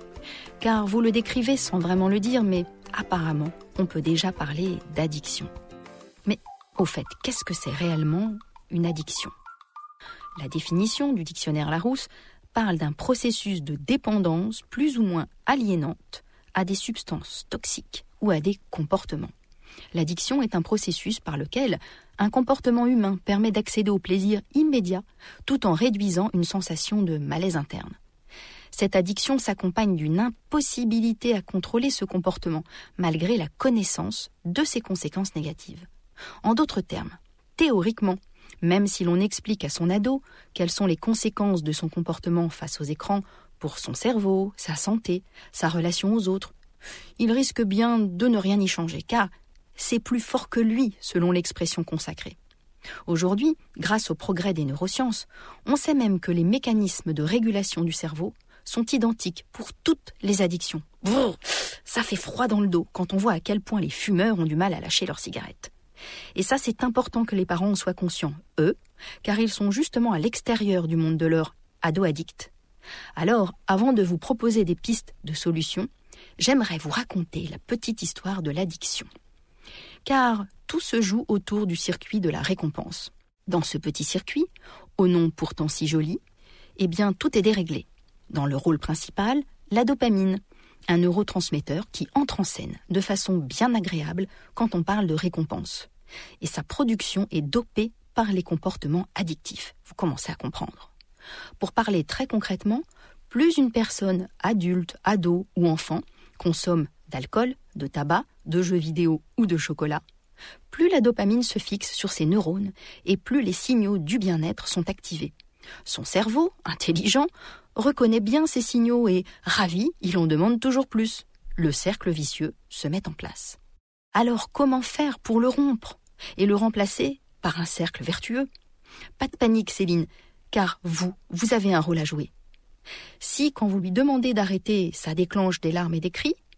car vous le décrivez sans vraiment le dire, mais apparemment, on peut déjà parler d'addiction. Mais au fait, qu'est-ce que c'est réellement une addiction? La définition du dictionnaire Larousse parle d'un processus de dépendance plus ou moins aliénante à des substances toxiques ou à des comportements. L'addiction est un processus par lequel un comportement humain permet d'accéder au plaisir immédiat tout en réduisant une sensation de malaise interne. Cette addiction s'accompagne d'une impossibilité à contrôler ce comportement, malgré la connaissance de ses conséquences négatives. En d'autres termes, théoriquement, même si l'on explique à son ado quelles sont les conséquences de son comportement face aux écrans pour son cerveau, sa santé, sa relation aux autres, il risque bien de ne rien y changer, car c'est plus fort que lui, selon l'expression consacrée. Aujourd'hui, grâce au progrès des neurosciences, on sait même que les mécanismes de régulation du cerveau sont identiques pour toutes les addictions. ça fait froid dans le dos quand on voit à quel point les fumeurs ont du mal à lâcher leurs cigarettes. Et ça, c'est important que les parents en soient conscients, eux, car ils sont justement à l'extérieur du monde de leur ado addict. Alors, avant de vous proposer des pistes de solutions, j'aimerais vous raconter la petite histoire de l'addiction. Car tout se joue autour du circuit de la récompense. Dans ce petit circuit, au nom pourtant si joli, eh bien tout est déréglé. Dans le rôle principal, la dopamine, un neurotransmetteur qui entre en scène de façon bien agréable quand on parle de récompense. Et sa production est dopée par les comportements addictifs. Vous commencez à comprendre. Pour parler très concrètement, plus une personne adulte, ado ou enfant consomme d'alcool, de tabac, de jeux vidéo ou de chocolat, plus la dopamine se fixe sur ses neurones et plus les signaux du bien-être sont activés. Son cerveau, intelligent, reconnaît bien ces signaux et, ravi, il en demande toujours plus. Le cercle vicieux se met en place. Alors comment faire pour le rompre et le remplacer par un cercle vertueux? Pas de panique, Céline, car vous, vous avez un rôle à jouer. Si, quand vous lui demandez d'arrêter, ça déclenche des larmes et des cris,